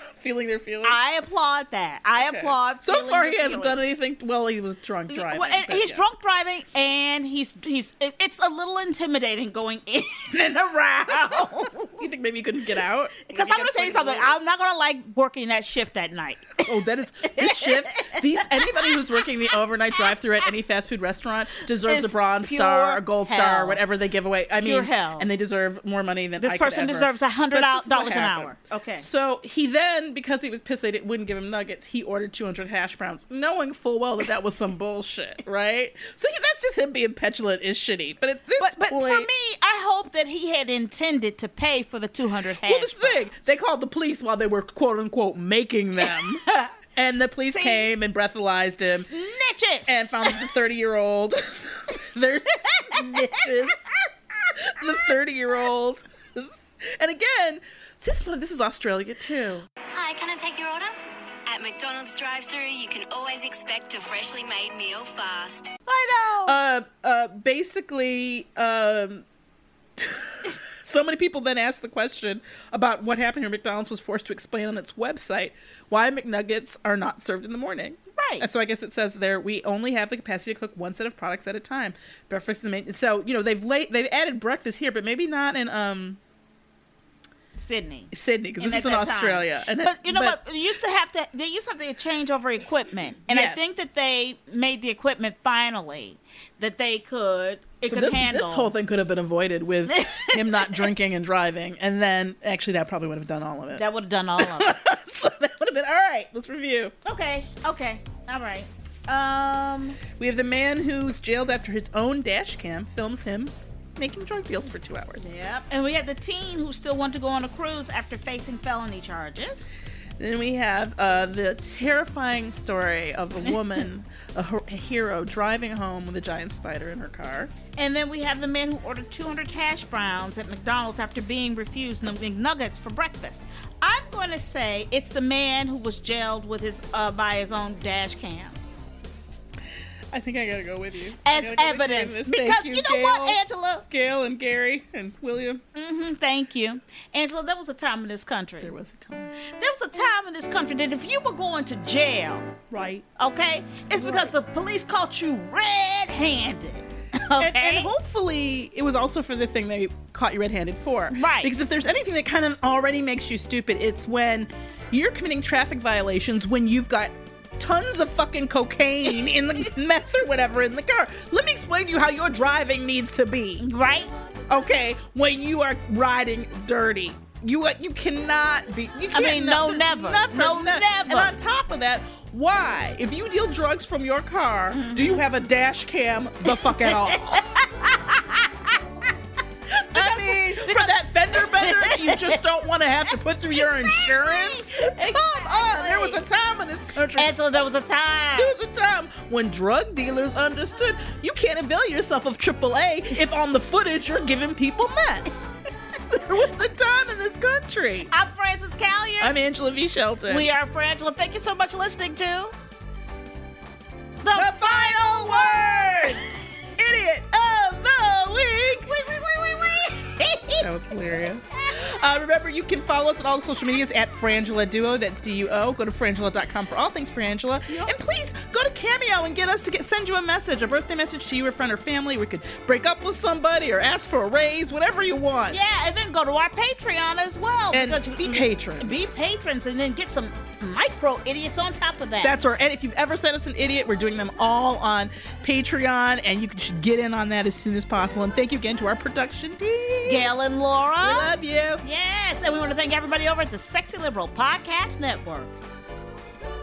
feeling their feelings. I applaud that. I Okay. applaud. So feeling far, their he hasn't done feelings. anything. Well, he was drunk driving. Well, and but he's yeah. drunk driving, and he's he's. it- It's a little intimidating going in and around. You think maybe you couldn't get out? Because I'm gonna tell you something. I'm not gonna like working that shift that night. Oh, that is this shift. These anybody who's working the overnight drive-through at any fast food restaurant deserves It's a bronze pure star, a gold star, hell. or whatever they give away. I Pure mean, hell. and they deserve more money than This I could person ever. deserves a hundred This is what dollars an happened. hour. Okay. So he then, because he was pissed they didn't, wouldn't give him nuggets, he ordered 200 hash browns, knowing full well that that was some bullshit, right? So he, that's just him being petulant is shitty. But at this But but point, for me, I hope that he had intended to pay for the 200 hash. well, this is the thing they called the police while they were quote unquote making them, and the police came and breathalyzed him Snitches. and found the 30 year old. There's snitches. The 30 year old, and again, this one this is Australia too. Hi, can I take your order? At McDonald's drive thru, you can always expect a freshly made meal fast. I know. uh, uh, basically, um, So many people then asked the question about what happened here. McDonald's was forced to explain on its website why McNuggets are not served in the morning. Right. So I guess it says there we only have the capacity to cook one set of products at a time. Breakfast and main. So you know they've late they've added breakfast here, but maybe not in um Sydney. Sydney because And this is at in that time. Australia. And it- but you know what? They used to have to. They used to have to change over equipment, and I Yes. think that they made the equipment finally that they could it so could this, handle this whole thing could have been avoided with him not drinking and driving, and then actually that probably would have done all of it. That would have done all of it. that would have been all right. Let's review. Okay. Okay. All right. Um. We have the man who's jailed after his own dash cam films him making drug deals for two hours. Yep. And we had the teen who still wanted to go on a cruise after facing felony charges. Then we have uh, the terrifying story of a woman, a, her- a hero, driving home with a giant spider in her car. And then we have the man who ordered 200 hash browns at McDonald's after being refused the McNuggets for breakfast. I'm going to say it's the man who was jailed with his uh, by his own dash cam I think I gotta go with you. I as gotta go with you in evidence this. Thank because you, know what, Gail. Angela, Gail, and Gary and William. hmm thank you, Angela. There was a time in this country. There was a time. There was a time in this country that if you were going to jail, right? Okay, it's because the police caught you red-handed. And, and hopefully, it was also for the thing they caught you red handed for. Right. Because if there's anything that kind of already makes you stupid, it's when you're committing traffic violations when you've got tons of fucking cocaine in the meth or whatever in the car. Let me explain to you how your driving needs to be. Right? Okay, when you are riding dirty. You, uh, you cannot be. You I can't, mean, no, never. No, never. And on top of that, why, if you deal drugs from your car, do you have a dash cam the fuck at all? I mean, for that fender bender that you just don't want to have to put through your insurance. Come on, there was a time in this country. Angela, there was a time. There was a time when drug dealers understood you can't avail yourself of AAA if on the footage you're giving people meth. there was a time in this country. I'm Francis Callier. I'm Angela V. Shelton. We are Frangela. Thank you so much for listening to The, Final Word Idiot of the Week. Wait, wait, wait, wait, wait. That was hilarious. Uh, remember, you can follow us on all the social medias at Frangela Duo. That's D U O. Go to frangela.com for all things Frangela. And please go to Cameo and get us to get send you a message, a birthday message to you or friend or family. We could break up with somebody or ask for a raise, whatever you want. Yeah, and then go to our Patreon as well. And because be patrons. Be patrons and then get some micro idiots on top of that. That's our. And if you've ever sent us an idiot, we're doing them all on Patreon, and you should get in on that as soon as possible. And thank you again to our production team, Gail and Laura. We love you. Yes, and we want to thank everybody over at the Sexy Liberal Podcast Network.